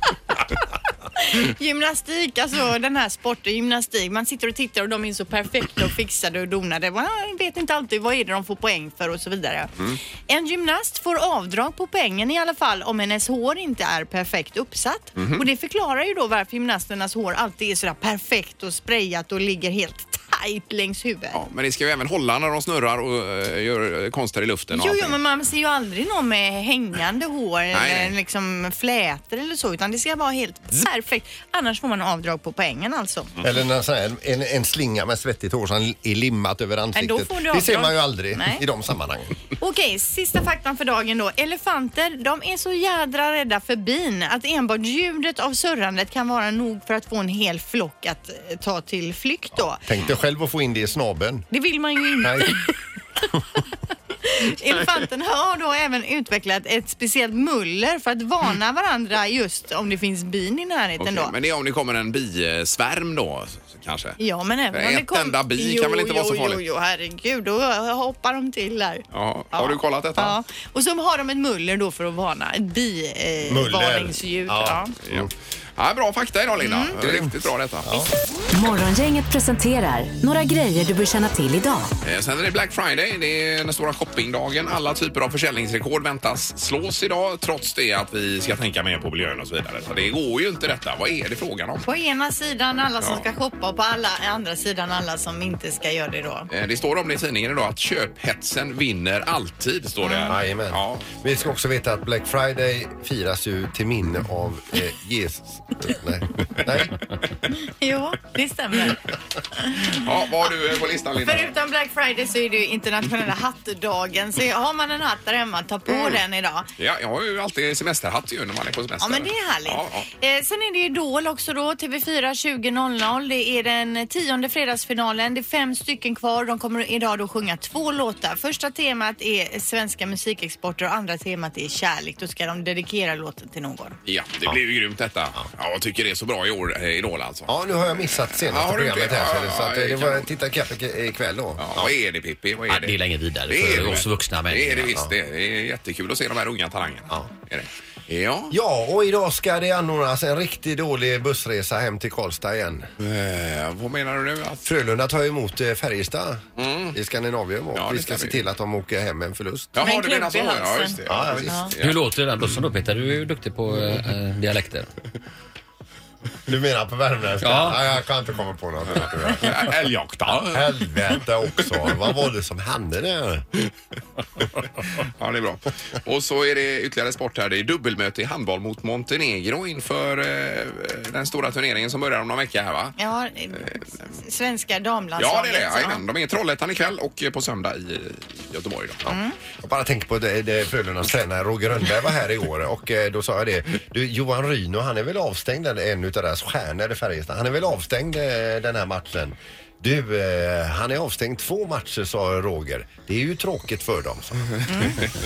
gymnastik, alltså den här sporten, gymnastik. Man sitter och tittar och de är så perfekta och fixade och donade. Man vet inte alltid vad är det de får poäng för och så vidare. En gymnast får avdrag på poängen i alla fall om hennes hår inte är perfekt uppsatt. Och det förklarar ju då varför gymnasternas hår alltid är sådär perfekt och sprayat och ligger helt tajt längs huvudet. Ja, men det ska ju även hålla när de snurrar och eh, gör eh, konster i luften. och Jo, jo, allting. men man ser ju aldrig någon med hängande hår nej. eller liksom flätor eller så, utan det ska vara helt perfekt. Annars får man avdrag på poängen alltså. Eller en, sån här, en, en slinga med svettigt hår som är limmat över Men då ansiktet. får du det avdrag. ser man ju aldrig Nej. i de sammanhangen. Okej, sista faktan för dagen då. Elefanter, de är så jädra rädda för bin att enbart ljudet av surrandet kan vara nog för att få en hel flock att eh, ta till flykt då. Tänk dig själv att få in det i snabeln. Det vill man ju inte. Nej. Elefanten har då även utvecklat ett speciellt muller för att varna varandra just om det finns bin i närheten Okej, då. Men det är om det kommer en bisvärm då, så- kanske? Ja, men även För om det ett kom... enda bi kan väl inte vara så farligt? Jo, jo, herregud, då hoppar de till där. Ja, har du kollat detta? Ja, och så har de ett muller då för att varna, ett Muller. bivarningsljud. Eh, varningsljud, Ja. ja. Ja. Ja, bra fakta idag Linda. Mm. Riktigt bra detta. Morgongänget presenterar några grejer du bör känna till idag. Eh, Sen är det Black Friday, det är den stora shoppingdagen. Alla typer av försäljningsrekord väntas slås idag trots det att vi ska tänka mer på miljön och så vidare. Så det går ju inte detta. Vad är det frågan om? På ena sidan alla som Ja. ska shoppa och på alla, andra sidan alla som inte ska göra det då. Eh, Det står om det i tidningen idag att köphetsen vinner alltid, står det här. Ah, Jajamän. Ja. Vi ska också veta att Black Friday firas ju till minne av eh, Jesus. Nej. Nej. Jo, det stämmer. ja, vad har du eh, på listan Linda? Förutom Black Friday så är det ju internationella hattdagen. Så har man en hatt där hemma, ta på Mm. den idag. Ja, jag har ju alltid semesterhatt ju när man är på semester. Ja men det är härligt. Ja, ja. Eh, sen är det Idol också då, TV4 20.00. Det är den tionde fredagsfinalen. Det är fem stycken kvar. De kommer idag då sjunga två låtar. Första temat är svenska musikexporter och andra temat är kärlek. Då ska de dedikera låten till någon. Ja, det blir ju grymt detta. Ja, jag tycker det är så bra i år, eh, Idol alltså. Ja, nu har jag missat Ja, senaste har du inte? programmet här. ser du, så att, Ja, eh, det det var kan- titta kapp i- eh, ikväll då. Ja, vad är det Pippi? Vad är Ja, det? det är länge vidare Det är för det. oss vuxna Det är det människor. visst det. Det är jättekul att se de här unga talangerna. Ja. Är det? Ja. Ja, och idag ska det anordnas en riktigt dålig bussresa hem till Karlstad igen. Eh, vad menar du nu? Att... Frölunda tar ju emot eh, Färjestad i Skandinavien och Mm. Ja, det vi ska ska se vi. till att de åker hem med en förlust. Jaha, Men du menar så. klump i halsen. Ja, just det. Ja, precis. ja, Hur låter den bussen då Peter? Du är ju duktig på eh, eh, dialekter. Du menar på värmländska? Ja. Nej, jag kan inte komma på något. annat, tyvärr. Ja, Älgjakt. ja. Helvete också. Vad var det som hände där? Ja, det är bra. Och så är det ytterligare sport här. Det är dubbelmöte i handboll mot Montenegro inför eh, den stora turneringen som börjar om någon vecka här va? Ja, eh, s- svenska damlandslaget. Ja, det är det. så. Jajamän. De är i Trollhättan ikväll och eh, på söndag i i Göteborg. Då. Ja. Mm. Jag bara tänker på det, det Frölundas tränare Roger Rönnberg var här igår och eh, då sa jag det. Du, Johan Ryno, han är väl avstängd, eller en utav deras stjärnor i Färjestad. Han är väl avstängd eh, den här matchen. Du, eh, han är avstängd två matcher sa Roger. Det är ju tråkigt för dem. sa